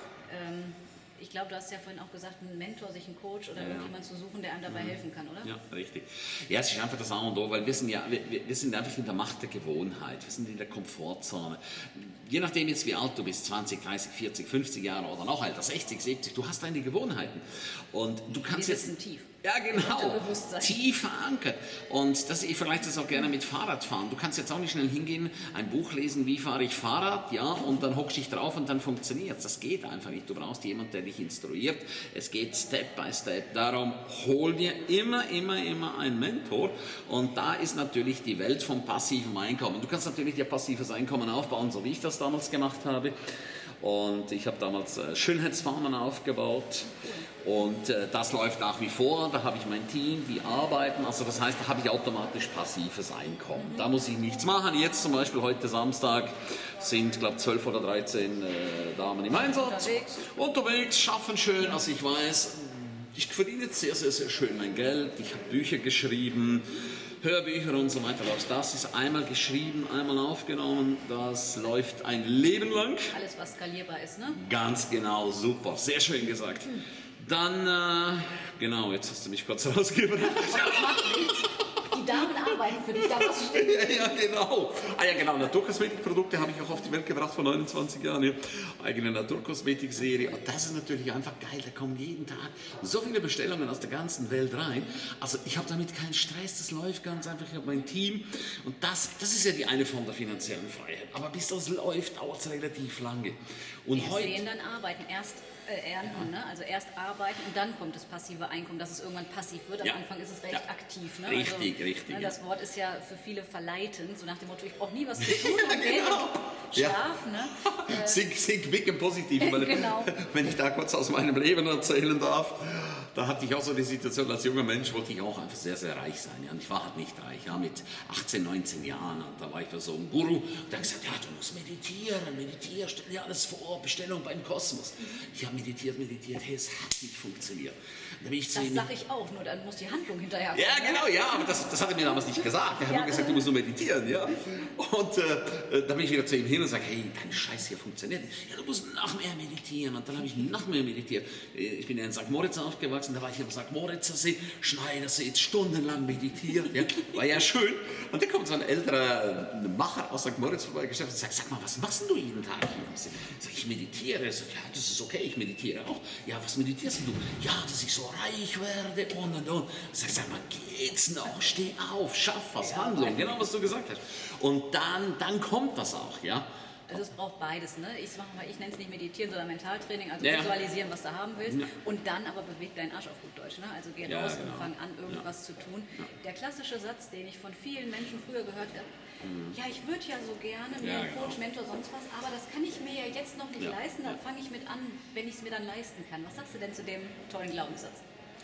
Ähm, ich glaube, du hast ja vorhin auch gesagt, einen Mentor, sich einen Coach oder Ja, ja. irgendjemand zu suchen, der einem dabei helfen kann, oder? Ja, richtig. Ja, es ist einfach das A und O, weil wir sind ja, wir, wir sind einfach in der Macht der Gewohnheit, wir sind in der Komfortzone. Je nachdem jetzt wie alt du bist, 20, 30, 40, 50 Jahre oder noch älter, 60, 70, du hast deine Gewohnheiten. Und du kannst Die jetzt... sitzen tief. Ja, genau. Tief verankert. Und das, ich vergleiche das auch gerne mit Fahrradfahren. Du kannst jetzt auch nicht schnell hingehen, ein Buch lesen, wie fahre ich Fahrrad, ja, und dann hockst dich drauf und dann funktioniert Das geht einfach nicht. Du brauchst jemanden, der dich instruiert. Es geht Step by Step. Darum hol dir immer, immer, immer einen Mentor. Und da ist natürlich die Welt vom passiven Einkommen. Du kannst natürlich dir passives Einkommen aufbauen, so wie ich das damals gemacht habe. Und ich habe damals äh, Schönheitsfarmen aufgebaut. Und äh, das läuft nach wie vor. Da habe ich mein Team, die arbeiten. Also das heißt, da habe ich automatisch passives Einkommen. Da muss ich nichts machen. Jetzt zum Beispiel heute Samstag sind, glaube 12 oder 13 äh, Damen im Einsatz. Unterwegs. Unterwegs, schaffen schön. Also ich weiß, ich verdiene jetzt sehr, sehr, sehr schön mein Geld. Ich habe Bücher geschrieben. Hörbücher und so weiter. Also das ist einmal geschrieben, einmal aufgenommen. Das läuft ein Leben lang. Alles, was skalierbar ist, ne? Ganz genau, super, sehr schön gesagt. Dann, äh, genau, jetzt hast du mich kurz rausgebracht. Die Damen arbeiten für dich, da was stimmt. ja, ja, genau. Ah ja, genau, Naturkosmetikprodukte habe ich auch auf die Welt gebracht vor 29 Jahren. Ja. Eigene Naturkosmetikserie. Und das ist natürlich einfach geil. Da kommen jeden Tag so viele Bestellungen aus der ganzen Welt rein. Also ich habe damit keinen Stress, das läuft ganz einfach. Ich habe mein Team. Und das, das ist ja die eine Form der finanziellen Freiheit. Aber bis das läuft, dauert es relativ lange. Und Erst heute... sehen, dann arbeiten. Erst äh, ernten, ne? also erst arbeiten und dann kommt das passive Einkommen, dass es irgendwann passiv wird. Am Ja. Anfang ist es recht Ja. aktiv. Ne? Richtig, also, richtig, Ne, ja. das Wort ist ja für viele verleitend, so nach dem Motto, ich brauche nie was zu tun, und Geld genau. und Ja. Schlaf. Ne? Think, think big and positive. Weil, Genau. Wenn ich da kurz aus meinem Leben erzählen darf, da hatte ich auch so die Situation, als junger Mensch wollte ich auch einfach sehr, sehr reich sein. Ja. Und ich war halt nicht reich, ja, mit 18, 19 Jahren. Und da war ich bei so einem Guru, der hat gesagt, ja, du musst meditieren, meditieren, stell dir alles vor, Bestellung beim Kosmos. Ich habe meditiert, meditiert, hey, es hat nicht funktioniert. Da bin ich zu Das sage ich auch, nur dann muss die Handlung hinterher kommen. ja, ne? genau, ja, aber das, das hat er mir damals nicht gesagt. Er hat ja. nur gesagt, du musst nur meditieren. Ja? Und äh, dann bin ich wieder zu ihm hin und sage, hey, dein Scheiß hier funktioniert nicht. Ja, du musst noch mehr meditieren. Und dann habe ich noch mehr meditiert. Äh, ich bin ja in St. Moritz aufgewachsen, da war ich am St. Moritzer See, Schneidersee, jetzt stundenlang meditiert. Ja? War ja schön. Und dann kommt so ein älterer Macher aus St. Moritz vorbeigeschafft und sagt, sag mal, was machst du jeden Tag hier? Sag ich, meditiere. Ich sag, ja, das ist okay, ich meditiere auch. Ja, was meditierst du? Ja, dass ich so reich werde und und und. Sag, sag mal, geht's noch? Steh auf, schaff was, Handlung, genau was du gesagt hast. Und dann, dann kommt das auch, ja. Also es braucht beides. Ne? Ich, ich nenne es nicht Meditieren, sondern Mentaltraining, also ja. visualisieren, was du haben willst. Ja. Und dann aber bewegt deinen Arsch auf gut Deutsch. Ne? Also geh raus genau. und fang an, irgendwas zu tun. Der klassische Satz, den ich von vielen Menschen früher gehört habe, mhm. ja, ich würde ja so gerne mehr genau. Coach, Mentor, sonst was, aber das kann ich mir ja jetzt noch nicht leisten, dann fange ich mit an, wenn ich es mir dann leisten kann. Was sagst du denn zu dem tollen Glaubenssatz?